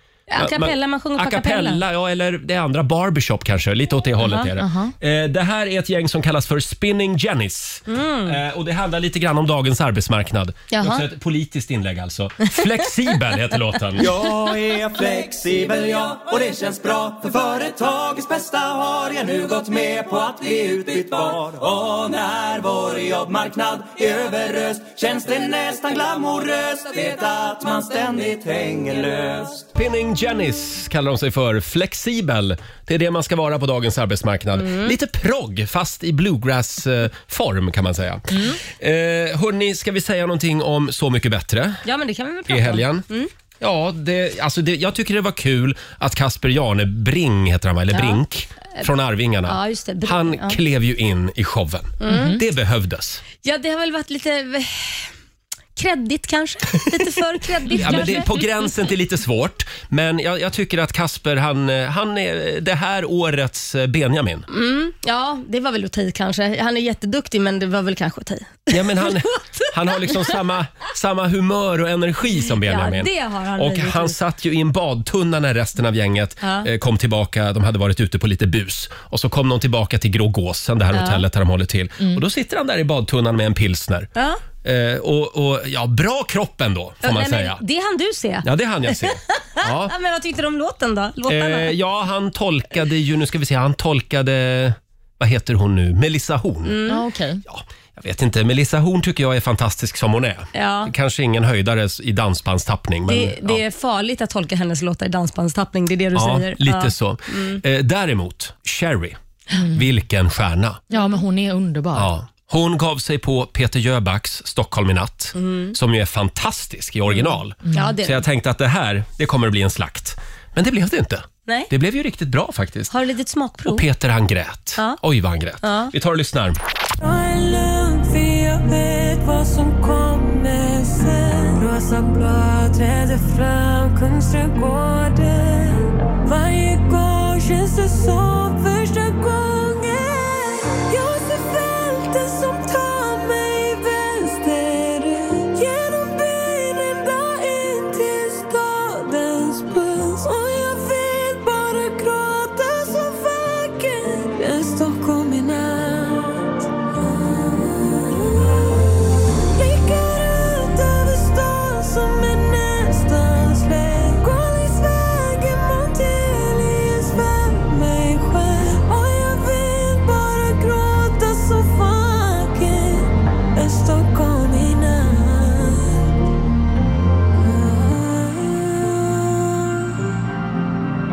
A cappella, man sjunger på a cappella. Ja, eller det andra, barbershop kanske. Lite åt det hållet är det. Eh, det här är ett gäng som kallas för Spinning Jennies. Eh, och det handlar lite grann om dagens arbetsmarknad. Det är Mm. Jaha. Också ett politiskt inlägg alltså. Flexibel heter låten. Jag är flexibel jag och det känns bra för företagets bästa har jag nu gått med på att bli utbytbar och när vår jobbmarknad är överöst känns det nästan glamoröst vet att man ständigt hänger löst Spinning Jennies kallar de sig för. Flexibel. Det är det man ska vara på dagens arbetsmarknad. Mm. Lite progg, fast i bluegrass-form kan man säga. Mm. Eh, hörni, ska vi säga någonting om Så mycket bättre? Ja, men det kan vi väl prata i om. helgen. Ja, det, alltså det, jag tycker det var kul att Kasper Janebring, heter han va? Eller Brink, från Arvingarna. Ja, just det. Brink, han ja. Mm. klev ju in i showen. Det behövdes. Ja, det har väl varit lite... eh, Kreddigt kanske? Lite för kreddigt Ja, men kanske? det är på gränsen till lite svårt. Men jag, jag tycker att Kasper, han, eh, han är det här årets eh, Benjamin. Ja, det var väl att ta i kanske. Han är jätteduktig men det var väl kanske att ta i. Ja, men han, han har liksom samma, samma humör och energi som Benjamin. Ja, det har han och möjligtvis. han satt ju i en badtunna när resten av gänget Ja. eh, kom tillbaka. De hade varit ute på lite bus. Och så kom de tillbaka till Grå Gåsen, det här hotellet där de håller till. Och då sitter han där i badtunnan med en pilsner. Mm. Ja. Eh, och, och ja, bra kropp ändå, får man Nej, men säga. Det hann du se. Ja. Ja, det hann jag se. Ja. men vad tyckte du om låten då? Låtarna? Eh, ja, han tolkade ju, nu ska vi se, han tolkade, vad heter hon nu, Melissa Horn. Ja, okej. Ja, jag vet inte, Melissa Horn tycker jag är fantastisk som hon är. Ja. Kanske ingen höjdare i dansbandstappning, men det, det ja. är farligt att tolka hennes låtar i dansbandstappning, det är det du Ja, säger. lite ja. Mm. så. Eh, däremot, Sherry, vilken stjärna. Ja, men hon är underbar. Ja. Hon gav sig på Peter Jöbacks Stockholm i natt, som ju är fantastisk i original. Mm. Ja, det- Mm. Så jag tänkte att det här, det kommer att bli en slakt. Men det blev det inte. Nej. Det blev ju riktigt bra faktiskt. Har du litet smakprov? Och Peter han grät. Ja. Oj vad han grät. Ja. Vi tar och lyssnar. Ta en lugn, för jag vet vad som kommer sen. Rosa blad träder fram, Kungsträdgården. Varje gång känns det som första gången. Jag ser fälten som tar mig vänsterut. Genom byn ända in till stadens puls. Och jag vill bara gråta så vackert. Jag är Stockholm i natt. Blickar ut över stan som är nästan släckt. Går längs vägen mot helgens vän mig själv. Och jag vill bara gråta så vackert. Är Stockholm i natt.